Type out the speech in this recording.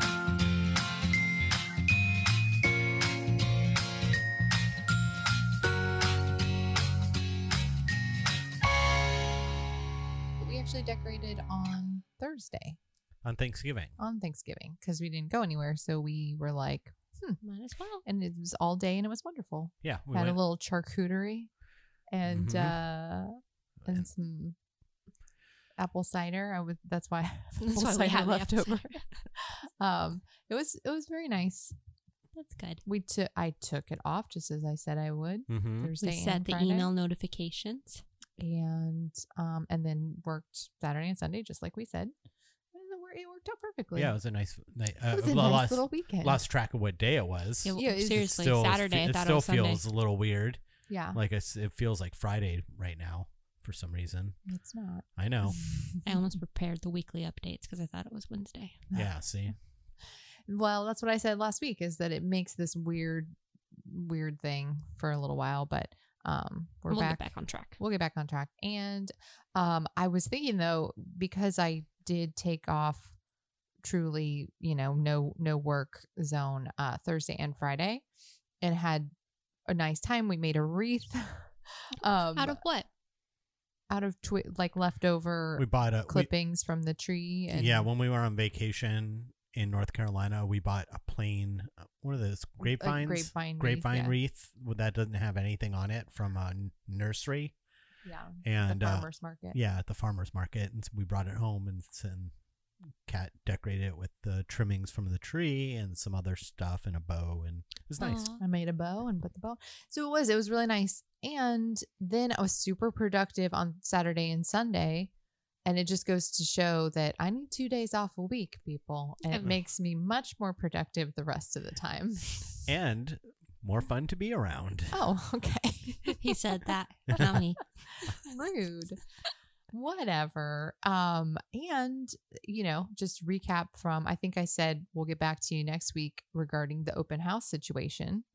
But we actually decorated on Thursday on Thanksgiving. on Thanksgiving because we didn't go anywhere. So we were like, "Hmm." Might as well. and it was all day and it was wonderful. Yeah, we Had went, a little charcuterie and uh and And- some apple cider. I was that's why That's apple why we cider had left left over. over. um it was it was very nice. That's good. We took I took it off just as I said I would. Mhm. Thursday We set and the Friday. email notifications. and um and then worked Saturday and Sunday just like we said. And it wor- it worked out perfectly. Yeah, it was a nice, night. uh, It was I a lost, nice little weekend. lost track of what day it was. It, Yeah, it's- It seriously, still fe- Saturday. I It thought still it was Sunday. feels a little weird. yeah, Like it's, it feels like Friday right now for some reason. it's not. I know. I almost prepared the weekly updates because I thought it was Wednesday. Mm-hmm. Yeah. See. Well, that's what I said last week is that it makes this weird, weird thing for a little while, but um, we're we'll back. get back on track. We'll get back on track. And um, I was thinking though, because I did take off truly, you know, no no work zone uh, Thursday and Friday, and had a nice time. We made a wreath um, Out of what? out of twi- like leftover We bought a. we- clippings from the tree. And yeah, when we were on vacation in North Carolina, we bought a plain. uh, What are those a grapevines? grapevine, wreath, grapevine yeah. wreath that doesn't have anything on it from a n- nursery Yeah, and the uh, farmers market. yeah at the farmers market and so we brought it home and s- and cat decorated it with the trimmings from the tree and some other stuff and a bow and it was nice Aw. I made a bow and put the bow. So it was, it was really nice. And then I was super productive on Saturday and Sunday. And it just goes to show that I need two days off a week, people. And it Mm. makes me much more productive the rest of the time. and more fun to be around Oh, okay. He said that. Not me. Rude. Whatever. Um, and you know, just recap from I think I said we'll get back to you next week regarding the open house situation.